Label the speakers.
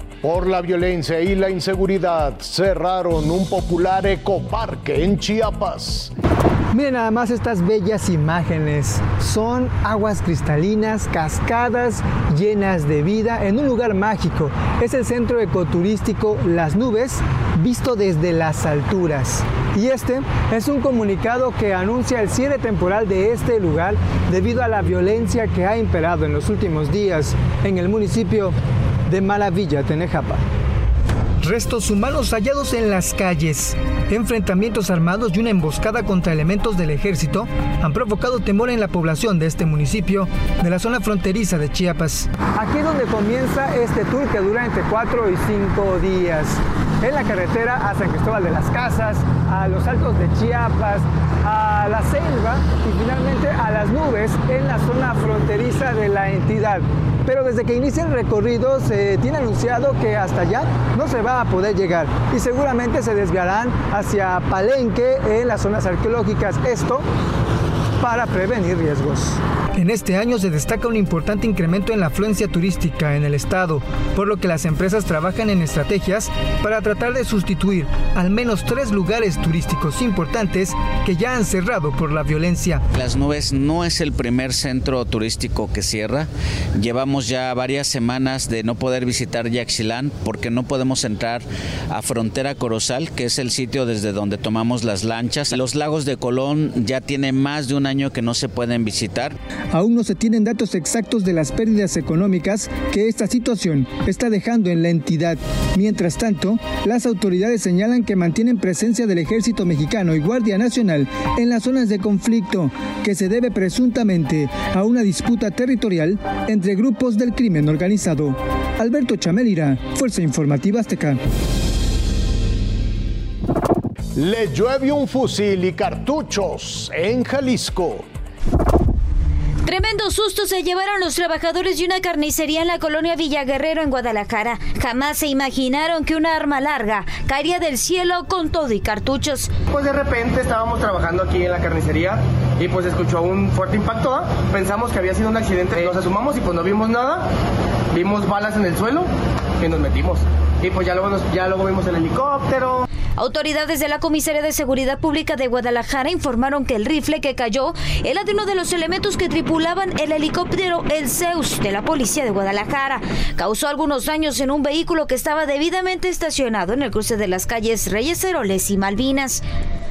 Speaker 1: Por la violencia y la inseguridad cerraron un popular ecoparque en Chiapas.
Speaker 2: Miren nada más estas bellas imágenes. Son aguas cristalinas, cascadas llenas de vida en un lugar mágico. Es el centro ecoturístico Las Nubes, visto desde las alturas. Y este es un comunicado que anuncia el cierre temporal de este lugar debido a la violencia que ha imperado en los últimos días en el municipio de Maravilla, Tenejapa. Restos humanos hallados en las calles, enfrentamientos armados y una emboscada contra elementos del ejército han provocado temor en la población de este municipio de la zona fronteriza de Chiapas. Aquí es donde comienza este tour que dura entre 4 y 5 días. En la carretera a San Cristóbal de las Casas, a los Altos de Chiapas, a la selva y finalmente a las nubes en la zona fronteriza de la entidad pero desde que inicia el recorrido se tiene anunciado que hasta allá no se va a poder llegar y seguramente se desviarán hacia Palenque en las zonas arqueológicas. Esto para prevenir riesgos. En este año se destaca un importante incremento en la afluencia turística en el estado, por lo que las empresas trabajan en estrategias para tratar de sustituir al menos tres lugares turísticos importantes que ya han cerrado por la violencia.
Speaker 3: Las nubes no es el primer centro turístico que cierra. Llevamos ya varias semanas de no poder visitar Yaxilán porque no podemos entrar a Frontera Corozal, que es el sitio desde donde tomamos las lanchas. Los lagos de Colón ya tienen más de una año que no se pueden visitar.
Speaker 2: Aún no se tienen datos exactos de las pérdidas económicas que esta situación está dejando en la entidad. Mientras tanto, las autoridades señalan que mantienen presencia del ejército mexicano y Guardia Nacional en las zonas de conflicto, que se debe presuntamente a una disputa territorial entre grupos del crimen organizado. Alberto Chamelira, Fuerza Informativa Azteca.
Speaker 1: Le llueve un fusil y cartuchos en Jalisco.
Speaker 4: Tremendo susto se llevaron los trabajadores de una carnicería en la colonia Villaguerrero en Guadalajara. Jamás se imaginaron que una arma larga caería del cielo con todo y cartuchos.
Speaker 5: Pues de repente estábamos trabajando aquí en la carnicería y pues escuchó un fuerte impacto. Pensamos que había sido un accidente. Nos asumamos y pues no vimos nada. Vimos balas en el suelo y nos metimos. Y pues ya luego, ya luego vimos el helicóptero.
Speaker 4: Autoridades de la Comisaría de Seguridad Pública de Guadalajara informaron que el rifle que cayó era de uno de los elementos que tripulaban el helicóptero El Zeus de la Policía de Guadalajara. Causó algunos daños en un vehículo que estaba debidamente estacionado en el cruce de las calles Reyes Heroles y Malvinas.